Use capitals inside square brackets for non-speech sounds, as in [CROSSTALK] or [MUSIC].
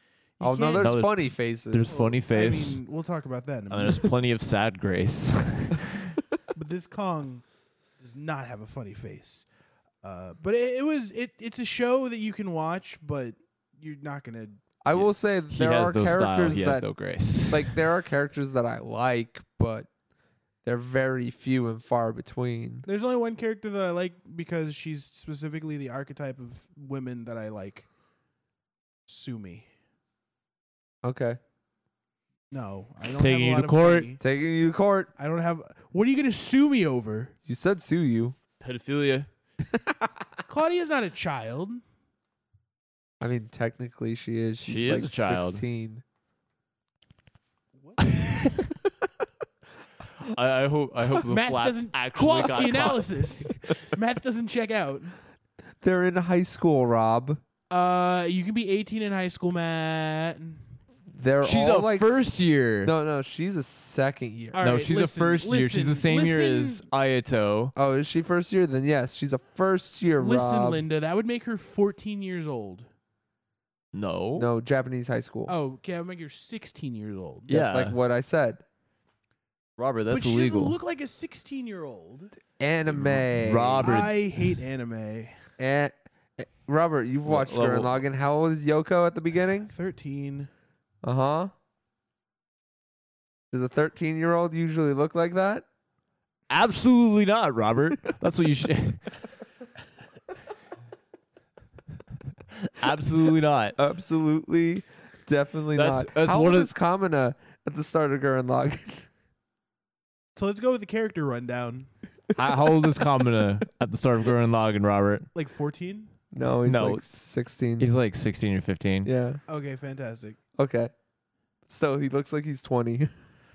You Oh no, can't- there's No, funny faces. There's funny face. I mean, we'll talk about that in a and minute. there's plenty of sad grace. but this Kong does not have a funny face. Uh, but it, it was it. It's a show that you can watch, but you're not gonna. [LAUGHS] I will say that he there has are no style. characters He has that no [LAUGHS] grace. like [LAUGHS] there are characters that I like, but they're very few and far between. There's only one character that I like because she's specifically the archetype of women that I like. Sumi. Okay, No, I don't Taking have a you lot to of court. money. taking you to court. I don't have. What are you gonna sue me over? You said sue you. pedophilia. Claudia's not [LAUGHS] a child. I mean, technically she is. She's She like is a child. Sixteen. [LAUGHS] I, I hope. I hope the Math flats doesn't- actually got Kowalski caught. [LAUGHS] analysis. Math doesn't check out. They're in high school, Rob. Uh, you can be 18 in high school, Matt. They're She's all a like s- first year. No, no, she's a second year. All no, right, she's listen, a first year. She's the listen, same year as listen, Ayato. Oh, is she first year? Then yes, she's a first year. Listen, Rob. Linda, that would make her 14 years old. No. No, Japanese high school. Oh, okay, that would make her 16 years old. That's yeah. like what I said. Robert, but that's she illegal. doesn't look like a 16 year old. Anime. Rob- Robert. I [LAUGHS] hate anime. Eh, eh, Robert, you've Lo- watched Gurren level- Lagann. How old is Yoko at the beginning? 13. Uh huh. Does a 13 year old usually look like that? [LAUGHS] Absolutely not, Robert. That's what you should. [LAUGHS] Absolutely [LAUGHS] not. Absolutely. Definitely That's- not. that's How one old of- is Kamina at the start of Gurren Lagann? So let's go with the character rundown. How, how old is Kamina at the start of Gurren Lagann, Robert? Like 14? [LAUGHS] No, he's No. like 16. He's like 16 or 15. yeah. [LAUGHS] Okay, fantastic. Okay. So he looks like he's 20.